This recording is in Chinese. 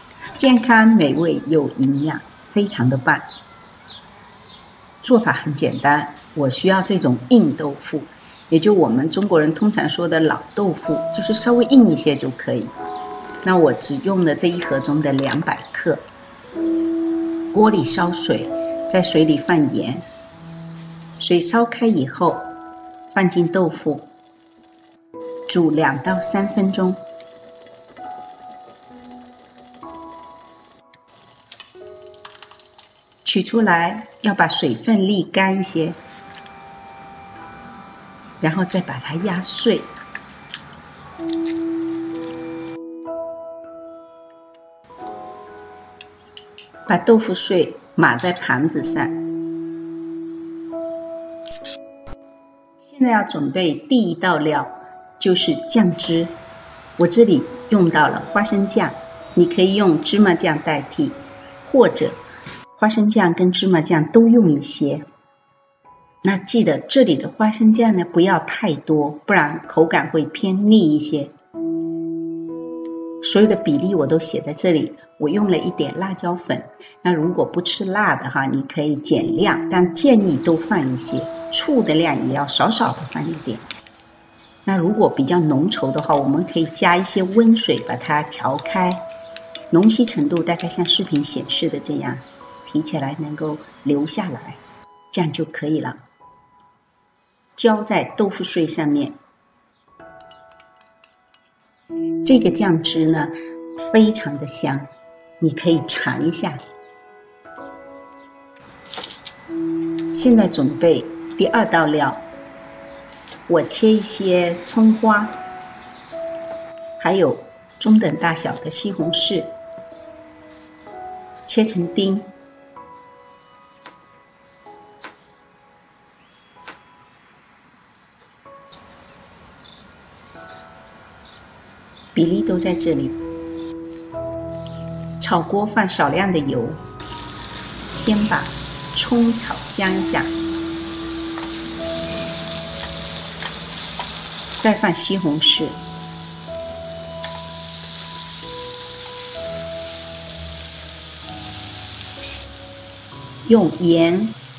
健康美味又营养，非常的棒。做法很简单，我需要这种硬豆腐，也就我们中国人通常说的老豆腐，就是稍微硬一些就可以。那我只用了这一盒中的两百克。锅里烧水，在水里放盐，水烧开以后，放进豆腐。煮两到三分钟，取出来要把水分沥干一些，然后再把它压碎，把豆腐碎码在盘子上。现在要准备第一道料。就是酱汁，我这里用到了花生酱，你可以用芝麻酱代替，或者花生酱跟芝麻酱都用一些。那记得这里的花生酱呢不要太多，不然口感会偏腻一些。所有的比例我都写在这里，我用了一点辣椒粉。那如果不吃辣的哈，你可以减量，但建议都放一些。醋的量也要少少的放一点。那如果比较浓稠的话，我们可以加一些温水把它调开，浓稀程度大概像视频显示的这样，提起来能够流下来，这样就可以了。浇在豆腐碎上面，这个酱汁呢非常的香，你可以尝一下。现在准备第二道料。我切一些葱花，还有中等大小的西红柿，切成丁，比例都在这里。炒锅放少量的油，先把葱炒香一下。再放西红柿，用盐